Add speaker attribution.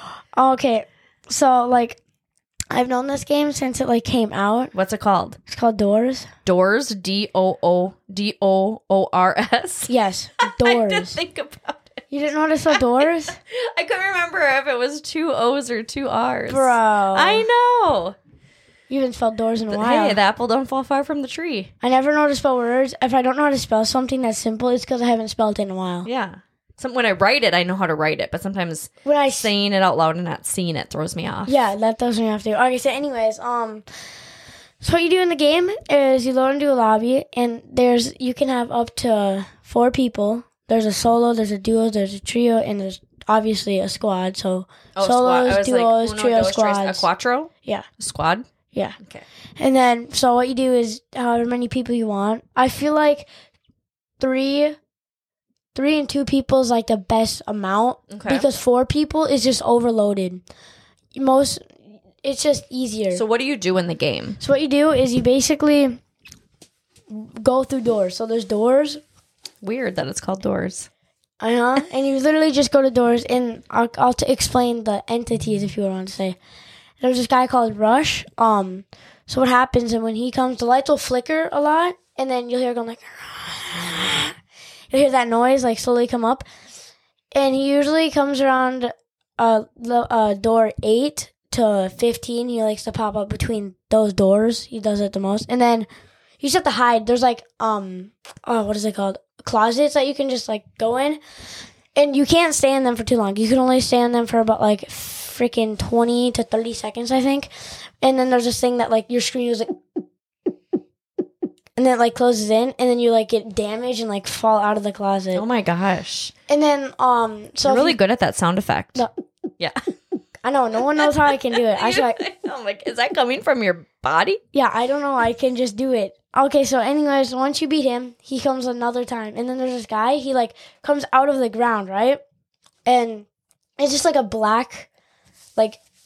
Speaker 1: Okay, so like, I've known this game since it like came out.
Speaker 2: What's it called?
Speaker 1: It's called Doors.
Speaker 2: Doors, D O O D O O R S.
Speaker 1: Yes,
Speaker 2: I didn't
Speaker 1: Doors.
Speaker 2: think about it.
Speaker 1: you didn't know how to spell Doors,
Speaker 2: I couldn't remember if it was two O's or two R's.
Speaker 1: bro?
Speaker 2: I know.
Speaker 1: you haven't spelled Doors in a while.
Speaker 2: Hey, the apple don't fall far from the tree.
Speaker 1: I never know how to spell words. If I don't know how to spell something that's simple, it's because I haven't spelled it in a while.
Speaker 2: Yeah. Some, when I write it, I know how to write it, but sometimes
Speaker 1: When I say,
Speaker 2: saying it out loud and not seeing it throws me off.
Speaker 1: yeah, that doesn't have to. Okay, so anyways, um. So what you do in the game is you load into a lobby, and there's you can have up to four people. There's a solo, there's a duo, there's a trio, and there's obviously a squad. So
Speaker 2: Oh,
Speaker 1: solos,
Speaker 2: squad. I was like,
Speaker 1: duos,
Speaker 2: uno,
Speaker 1: trio,
Speaker 2: dos, tres,
Speaker 1: squads.
Speaker 2: A quattro?
Speaker 1: Yeah.
Speaker 2: Squad?
Speaker 1: Yeah.
Speaker 2: Okay.
Speaker 1: And then, so what you do is however many people you want. I feel like three, three and two people is like the best amount
Speaker 2: Okay.
Speaker 1: because four people is just overloaded. Most, it's just easier.
Speaker 2: so
Speaker 1: So,
Speaker 2: what do you do in the game?
Speaker 1: what you do is you basically go through doors. So there's doors,
Speaker 2: Weird that it's called doors.
Speaker 1: uh huh, and you literally just go to doors. And I'll, I'll t- explain the entities if you want to say. There's this guy called Rush. Um, so what happens? And when he comes, the lights will flicker a lot, and then you'll hear it going like. You'll hear that noise like slowly come up, and he usually comes around uh, lo- uh door eight to fifteen. He likes to pop up between those doors. He does it the most, and then you just have to hide. There's like um, oh, what is it called? Closets that you can just like go in, and you can't stay in them for too long. You can only stay in them for about like freaking twenty to thirty seconds, I think. And then there's this thing that like your screen goes like. And then it, like closes in, and then you like get damaged and like fall out of the closet.
Speaker 2: Oh my gosh.
Speaker 1: And then, um, so
Speaker 2: You're
Speaker 1: if
Speaker 2: really
Speaker 1: you-
Speaker 2: good at that sound effect.
Speaker 1: No.
Speaker 2: Yeah.
Speaker 1: I know no one knows how I can do it. I should, like,
Speaker 2: I'm like, oh is that coming from your body?
Speaker 1: yeah, I don't know. I can just do it. Okay, so anyways, once you beat him, he comes another time, and then there's this guy. He like comes out of the ground, right? And it's just like a black, like